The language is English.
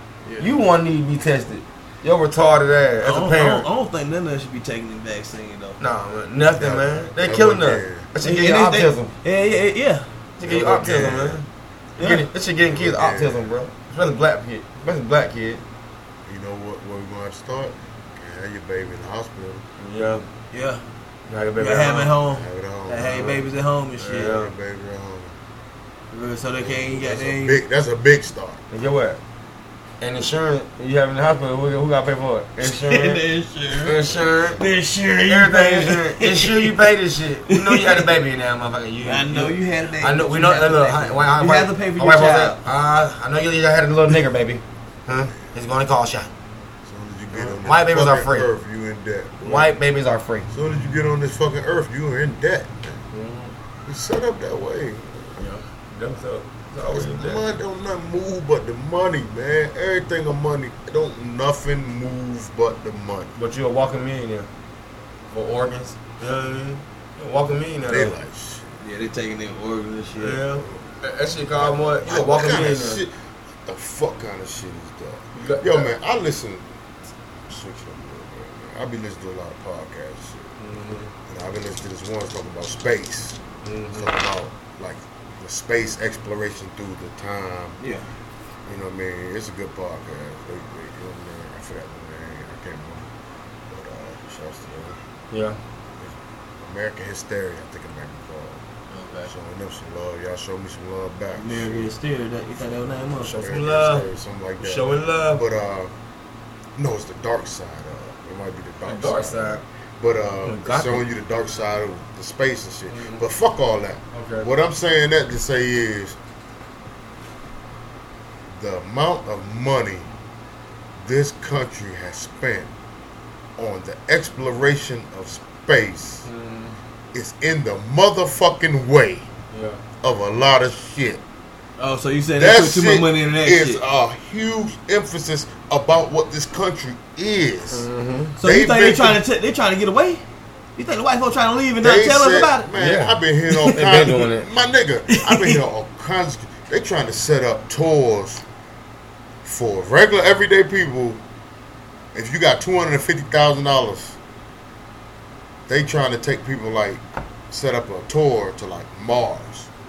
Yeah. You one need to be tested. Your retarded ass as a I, don't, I, don't, parent. I don't think none of us should be taking the vaccine though. Nah, man, nothing, Yeah. man. They That killing one us. dead. That should And give you they- they- autism. Yeah, yeah, yeah. That should give you That one autism, dead. man. Yeah. Get it- That should give kids That one dead. autism, bro. Especially black kid. Especially black kid. You know what? Where we gonna have to start? Yeah, have your baby in the hospital. Yeah. Yeah. You gotta You gotta have it at home. Have it at home. Like, hey, babies at home and shit. Yeah, have your baby at home. So they can't get That's a they big. That's a big start. And get what? And insurance. You have it in the hospital. Who, who gotta pay for it? Insurance. They sure. insurance. They sure. you Everything bad. insurance. Insure you pay this shit. You know you had a baby now, motherfucker. You, I know you had that. I know. We You know. had to Look, look, pay I, for why- it. You why- had to pay for why- your why- child. Uh, I know you, you had a little nigger baby. Huh? It's gonna cost ya. As soon as you get on this White babies are fucking free. Earth, you in debt. boy. White babies are free. As soon as you get on this fucking earth, you are in debt. It's set up that way. It's money don't nothing move but the money, man. Everything of money don't nothing move but the money. But you a walking millionaire for organs. You know what I mean? You a walking millionaire. They though. like shit. Yeah, they taking their organs and shit. Yeah. That, that shit called more. You a what walking kind of millionaire. shit? What the fuck kind of shit is that? You got- Yo, man, I listen. Switch it up a little bit, man. I be listening to a lot of podcasts. Shit. Mhm. And I've been listening to this one talking about space. Mhm. Talking about like the space exploration through the time. Yeah. You know what I mean? It's a good podcast. They, they, you know what I mean? I forgot the name. I can't remember. But uh, shouts to them. Yeah. American Hysteria. I think American called. Showing them some love. Y'all show me some love back. American Hysteria. That you thought that was nine months. Show American some love. Hysteria, something like that. Showing love. But uh, no, it's the dark side. Uh, it might be the dark, Dark side. But uh, Gothic. it's showing you the dark side of the space and shit. Mm-hmm. Mhm. But fuck all that. Okay. What I'm saying that to say is the amount of money this country has spent on the exploration of space Mhm. Mm-hmm. is in the motherfucking way Yeah. of a lot of shit. Oh, so you said they That put too much shit money in that is shit. a huge emphasis about what this country is. Mm-hmm. so you they think they been- trying to t- they trying to get away? You think the white folks trying to leave and not They tell us said- about it? Man, Yeah. I've been hearing all They been kinds. doing Of, it. my nigga, I've been hearing all kinds. Of, they trying to set up tours for regular everyday people. If you got two hundred and fifty thousand dollars, they trying to take people like set up a tour to like Mars,